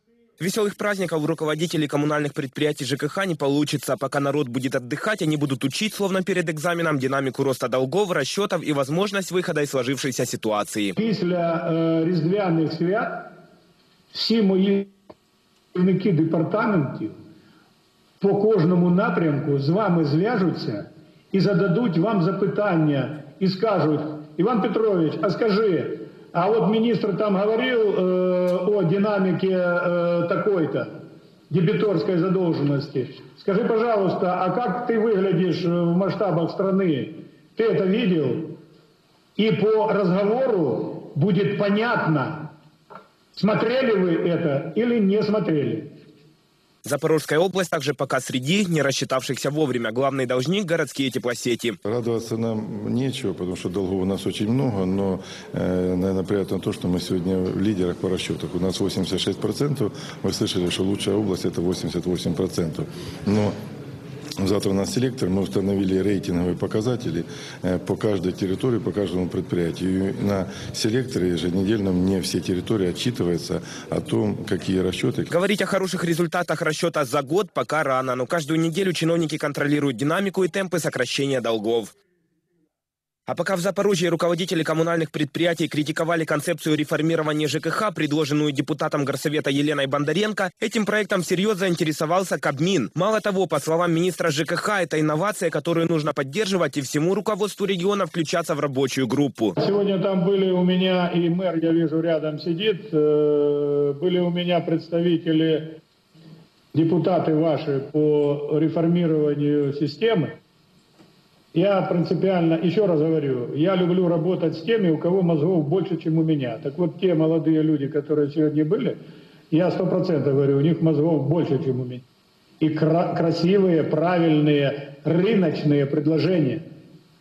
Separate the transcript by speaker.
Speaker 1: Веселых праздников у руководителей коммунальных предприятий ЖКХ не получится. Пока народ будет отдыхать, они будут учить, словно перед экзаменом, динамику роста долгов, расчетов и возможность выхода из сложившейся ситуации.
Speaker 2: После э, різдвяних свят всі мої керівники по кожному напрямку з вами зв'яжуться і зададуть вам запитання і скажуть, Иван Петрович, а скажи, а вот министр там говорил э, о динамике э, такой-то дебиторской задолженности. Скажи, пожалуйста, а как ты выглядишь в масштабах страны? Ты это видел? И по разговору будет понятно, смотрели вы это или не смотрели.
Speaker 1: Запорожская область также пока среди не рассчитавшихся вовремя. Главный должник – городские теплосети.
Speaker 3: Радоваться нам нечего, потому что долгов у нас очень много, но, э, наверное, приятно то, что мы сегодня в лидерах по расчетах. У нас 86%, вы слышали, что лучшая область это 88%. Но Завтра у нас селектор, мы установили рейтинговые показатели э, по каждой территории, по каждому предприятию. И на селекторе еженедельно мне все территории отчитываются о том, какие расчеты.
Speaker 1: Говорить о хороших результатах расчета за год пока рано, но каждую неделю чиновники контролируют динамику и темпы сокращения долгов. А пока в Запорожье руководители коммунальных предприятий критиковали концепцию реформирования ЖКХ, предложенную депутатом Горсовета Еленой Бондаренко, этим проектом всерьез заинтересовался Кабмин. Мало того, по словам министра ЖКХ, это инновация, которую нужно поддерживать и всему руководству региона включаться в рабочую группу.
Speaker 2: Сегодня там были у меня и мэр, я вижу, рядом сидит, э, были у меня представители, депутаты ваши по реформированию системы. Я принципиально, еще раз говорю, я люблю работать с теми, у кого мозгов больше, чем у меня. Так вот, те молодые люди, которые сегодня были, я сто процентов говорю, у них мозгов больше, чем у меня. И кра- красивые, правильные, рыночные предложения.